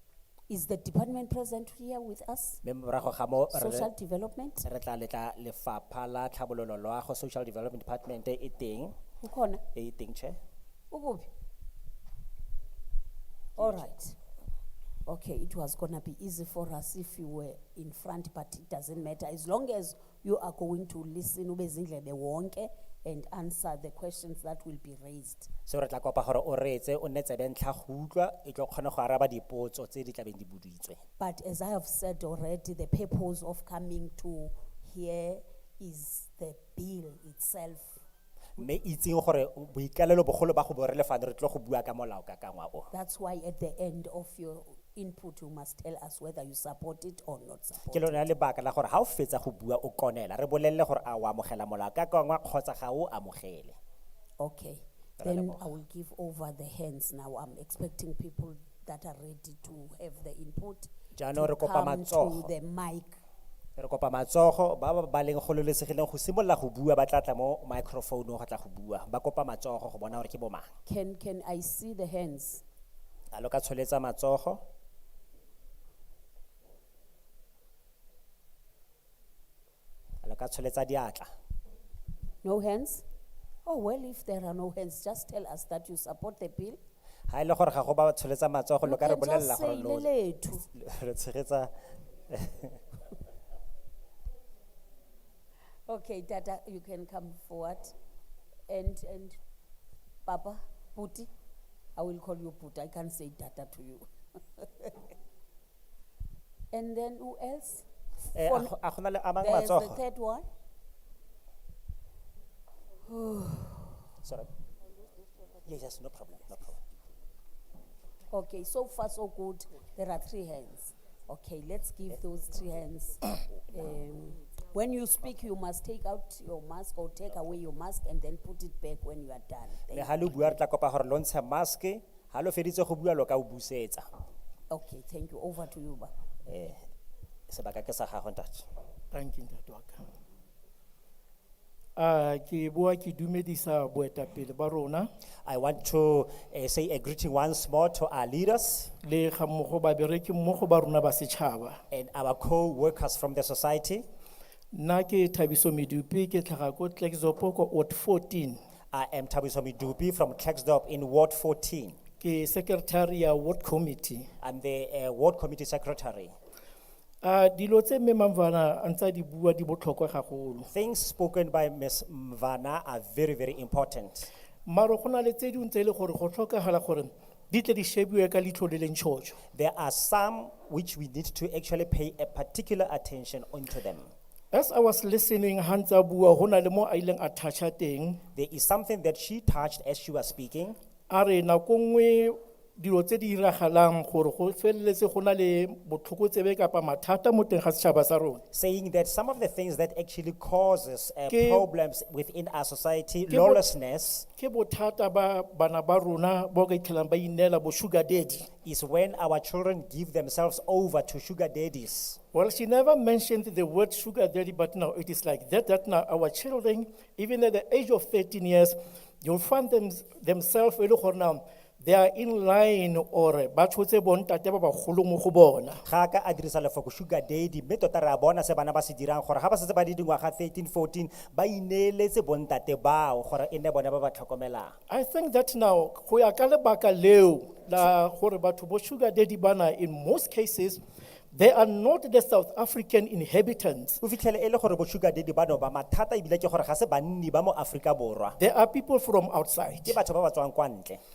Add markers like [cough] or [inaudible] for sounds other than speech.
Is the department present here with us? mme morago ga mo re- Social development? re tla letla lefapha la tlhabololo loago social development department e teng Ukona? e e teng chair Ukuphi? All right. Okay, it was gonna be easy for us if you were in front, but it doesn't matter. As long as you are going to listen, ube zindlebe wonke, and answer the questions that will be raised. seo re tla kopa gore o reetse o nne tsebe ntlha go utlwa e tlo kgona go araba dipotso tse di tlabeng di boditswe But as I have said already, the purpose of coming to here is the bill itself. mme itseng gore boikalelo bogolo ba go bo re lefane re tlo go bua ka molao ka kangwa o That's why at the end of your input, you must tell us whether you support it or not support ke it. lona lebaka la gore ga o fetsa go bua o konela re bolelele gore a o amogela molao ka kangwa kgotsa ga o amogele Okay, Ra then leboga. I will give over the hands now. I'm expecting people that are ready to have the input. Jaanong to re kopa come to matsogo. the mic. re kopa matsogo ba ba- ba leng gololesegileng go simolola go bua ba tla tla mo microphoneong go tla go bua ba kopa matsogo go bona gore ke bomang Can, can I see the hands? a lo ka tsholetsa matsogo a lo ka tsholetsa diatla No hands? Oh, well, if there are no hands, just tell us that you support the bill. ga e le gore ga go ba tsholetsa matsogo lo You ka re can bolelela just gore say lo- leletu. re tshegetsa Okay, Tata, you can come forward. And, and Papa, Puti, I will call you Puti, I can't say Tata to you. [laughs] And then who else? Eh, a Fon- go- a gona le amang There's the matsogo third one. sorry yes yes no problem no problem Okay, so far so good. There are three hands. Okay, let's give those three hands. Um, when you speak, you must take out your mask or take away your mask and then put it back when you are done. mme Thank- ga lo bua re tla kopa gore lo ntshe maske ga lo feditse go bua lo ka o busetsa Okay, thank you. Over to you, Baba. Eh, sebaka ke sa gago ntate Thank you, Ntate waka. Ah, ke bua ke dumedisa boetapele ba rona I want to uh, say a greeting once more to our leaders le ga mmogo babereki mmogo ba rona ba setšhaba. and our co-workers from the society. Nna ke Thabiso Medupi ke tlhaga ko Klerksdorp ko Ward fourteen. I am Tabiso Midupi from Klexdorp in Ward 14. Ke secretary ya Ward Committee. I'm the uh, Ward Committee Secretary. Ah, dilo tse mme Mamvana ntsa di bua di botlhokwa gagolo. Things spoken by Ms. Mvana are very, very important. Maro go na le tse dingwe tse e le gore go tlhokagala gore di tle di shebiwe ka leitlho le leng tšhotšho. There are some which we need to actually pay a particular attention onto them. As I was listening, Hansa bua, ho na le mo a ileng a touch-a teng. There is something that she touched as she was speaking. a re nako nngwe dilo tse di diragalang gore go feleletse go na le botlhokotsebe kapa mathata mo teng ga setšhaba sa rona saying that some of the things that actually causes uh, Ke- problems within our society, bot- lawlessness, ke bothata ba bana ba rona bao ka itlhelang ba ineela bo sugar daddy is when our children give themselves over to sugar daddies. well she never mentioned the word sugar daddy but now it is like that that now our children even at the age of 13 years you'll find them, themselves e le gore now they are in line or ba tshotse bontate ba bagolo mo go bona Ga ka a dirisa lefoko sugar daddy, mme tota re a bona se bana ba se dirang gore ga ba setse ba le dingwaga 13, 14, ba ineeletse bontate bao gore e nne bone ba ba tlhokomelang. I think that now, go ya ka lebaka leo la gore batho bo sugar daddy bana in most cases, they are not the South African inhabitants. O fitlhele e le gore bo sugar daddy bano ba mathata ebile ke gore ga se banni ba mo Aforika Borwa. They are people from outside. Ke batho ba ba tswang kwa ntle.